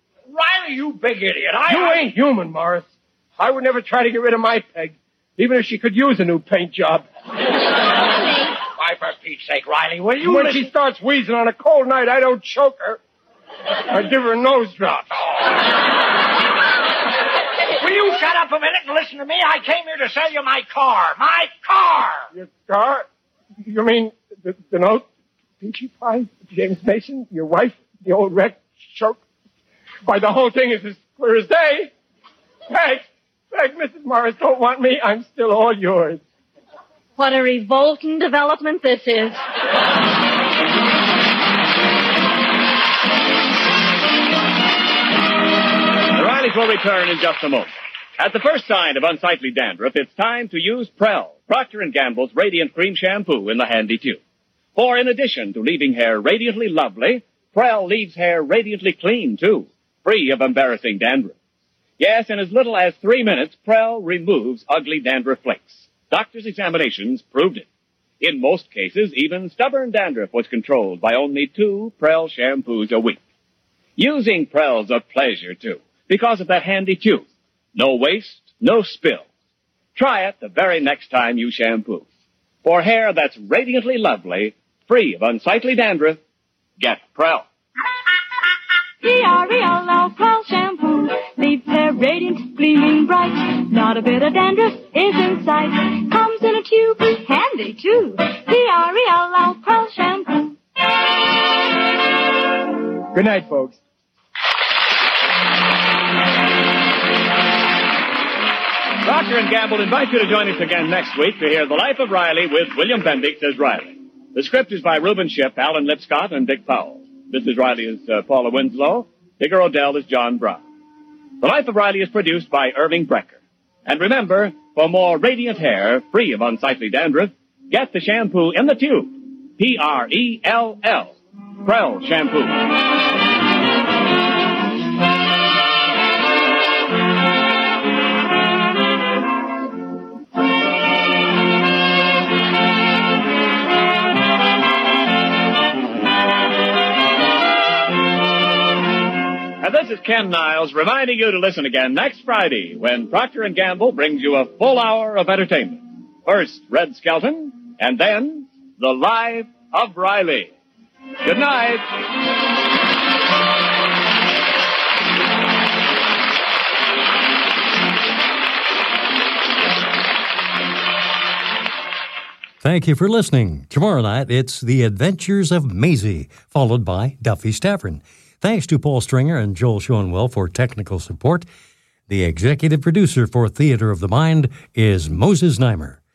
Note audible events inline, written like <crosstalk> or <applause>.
Riley, you big idiot. <laughs> I, you ain't human, Morris. I would never try to get rid of my peg, even if she could use a new paint job. Why, for Pete's sake, Riley, will you when listen? she starts wheezing on a cold night, I don't choke her. I give her a nose drop. Will you shut up a minute and listen to me? I came here to sell you my car. My car! Your car? You mean the, the note? Peachy Pie? James Mason? Your wife? The old wreck? Choke? Why, the whole thing is as clear as day. Peg! Peg, Mrs. Morris don't want me. I'm still all yours. What a revolting development this is. The Rileys will return in just a moment. At the first sign of unsightly dandruff, it's time to use Prel, Procter & Gamble's Radiant Cream Shampoo in the handy tube. For in addition to leaving hair radiantly lovely, Prel leaves hair radiantly clean too, free of embarrassing dandruff. Yes, in as little as three minutes, Prel removes ugly dandruff flakes. Doctors' examinations proved it. In most cases, even stubborn dandruff was controlled by only two Prel shampoos a week. Using Prel's a pleasure too, because of that handy tube. No waste, no spill. Try it the very next time you shampoo. For hair that's radiantly lovely, free of unsightly dandruff, get Prel. E P-R-E-L-L, Prel shampoo leaves hair radiant, gleaming bright. Not a bit of dandruff is in sight. Comes in a tube, handy too. P-R-E-L-L, Prel shampoo. Good night, folks. Procter and Gamble invite you to join us again next week to hear The Life of Riley with William Bendix as Riley. The script is by Reuben Ship, Alan Lipscott, and Dick Powell. Mrs. Riley is uh, Paula Winslow. Digger Odell is John Brown. The Life of Riley is produced by Irving Brecker. And remember, for more radiant hair free of unsightly dandruff, get the shampoo in the tube. E P-R-E-L-L. Prel shampoo. And this is Ken Niles reminding you to listen again next Friday when Procter & Gamble brings you a full hour of entertainment. First, Red Skelton, and then, The Life of Riley. Good night. Thank you for listening. Tomorrow night, it's The Adventures of Maisie, followed by Duffy's Tavern. Thanks to Paul Stringer and Joel Schoenwell for technical support. The executive producer for Theater of the Mind is Moses Neimer.